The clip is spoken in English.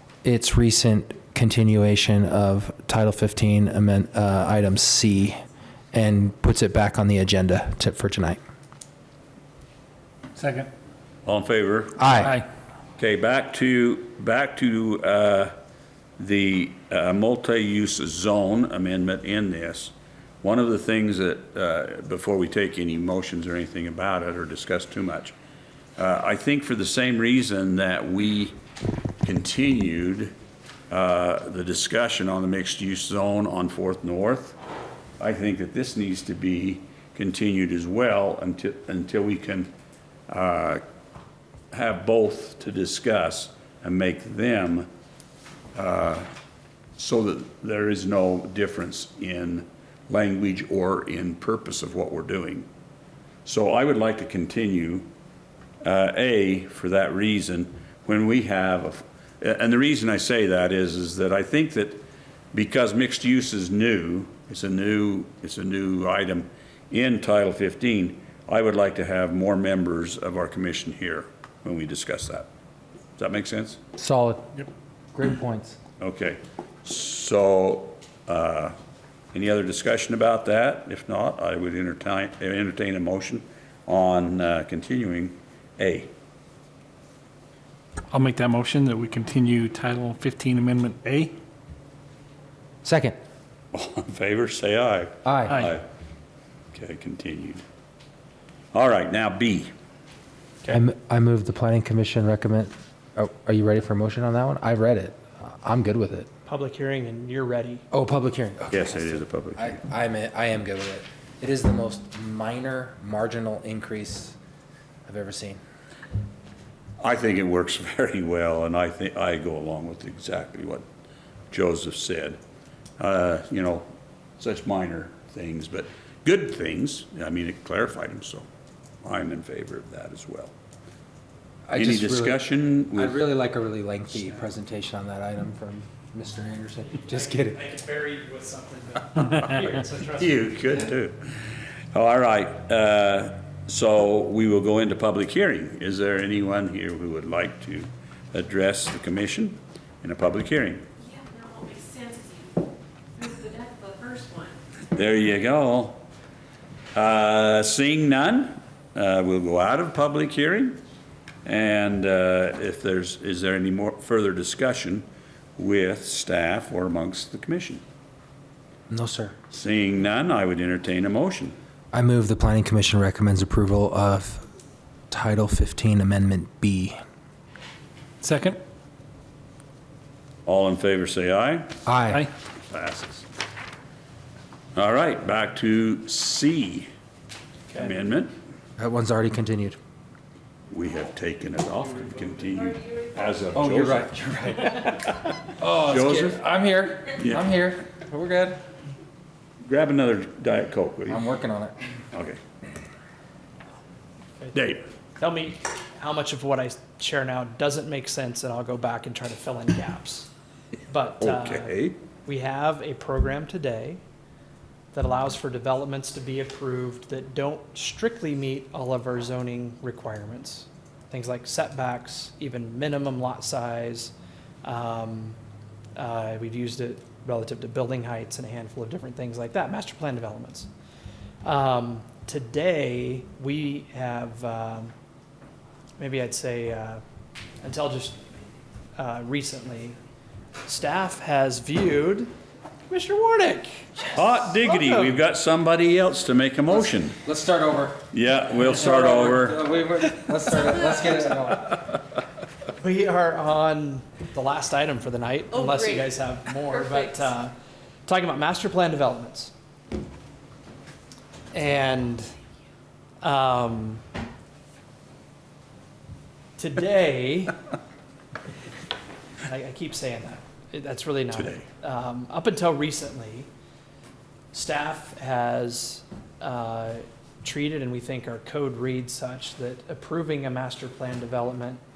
its recent continuation of Title 15 amend, uh, item C and puts it back on the agenda to, for tonight. Second. All in favor? Aye. Okay, back to, back to uh, the uh, multi-use zone amendment in this. One of the things that, uh, before we take any motions or anything about it or discuss too much, uh, I think for the same reason that we continued uh, the discussion on the mixed-use zone on Fourth North, I think that this needs to be continued as well until, until we can have both to discuss and make them uh, so that there is no difference in language or in purpose of what we're doing. So I would like to continue, uh, A, for that reason, when we have, a- and the reason I say that is, is that I think that because mixed use is new, it's a new, it's a new item in Title 15, I would like to have more members of our commission here when we discuss that. Does that make sense? Solid. Yep. Great points. Okay, so, uh, any other discussion about that? If not, I would entertain, entertain a motion on uh, continuing A. I'll make that motion that we continue Title 15 Amendment A. Second. All in favor, say aye. Aye. Aye. Okay, continued. All right, now B. I m- I move the Planning Commission recommend, oh, are you ready for a motion on that one? I read it. I'm good with it. Public hearing and you're ready. Oh, public hearing. Okay. Yes, it is a public I, hearing. I'm, a- I am good with it. It is the most minor marginal increase I've ever seen. I think it works very well, and I think, I go along with exactly what Joseph said. Uh, You know, such minor things, but good things. I mean, it clarified them, so I'm in favor of that as well. I Any just really- discussion? with- I'd really like a really lengthy presentation on that item from Mr. Anderson. Just kidding. I can bury you with something, but here, so trust You could too. All right, uh, so we will go into public hearing. Is there anyone here who would like to address the commission in a public hearing? Yeah, now it makes sense if you move the deck the first one. There you go. Uh, Seeing none, uh, we'll go out of public hearing. And uh, if there's, is there any more further discussion with staff or amongst the commission? No, sir. Seeing none, I would entertain a motion. I move the planning commission recommends approval of Title 15 Amendment B. Second. All in favor, say aye. Aye. Passes. All right, back to C amendment. That one's already continued. We have taken it off and continued as of Oh, you're Joseph. right, you're right. Oh, it's Joseph? good. I'm here, Yeah. I'm here. We're good. Grab another Diet Coke, will you? I'm working on it. Okay. Dave, Tell me how much of what I share now doesn't make sense, and I'll go back and try to fill in gaps. But uh, okay, we have a program today that allows for developments to be approved that don't strictly meet all of our zoning requirements. Things like setbacks, even minimum lot size. Um, uh, We've used it relative to building heights and a handful of different things like that, master plan developments. Um, Today, we have, um, maybe I'd say, uh, until just uh, recently, staff has viewed Commissioner Warnick. hot diggity, Welcome. we've got somebody else to make a motion. Let's start over. Uh, Yeah, we'll start over. Let's start, let's get it going. We are on the last item for the night, Oh, unless you great. guys have more. Perfect. But uh, talking about master plan developments. And um, today, I, I keep saying that. It- That's really not. it. Today. Um, up until recently, staff has uh, treated, and we think our code reads such, that approving a master plan development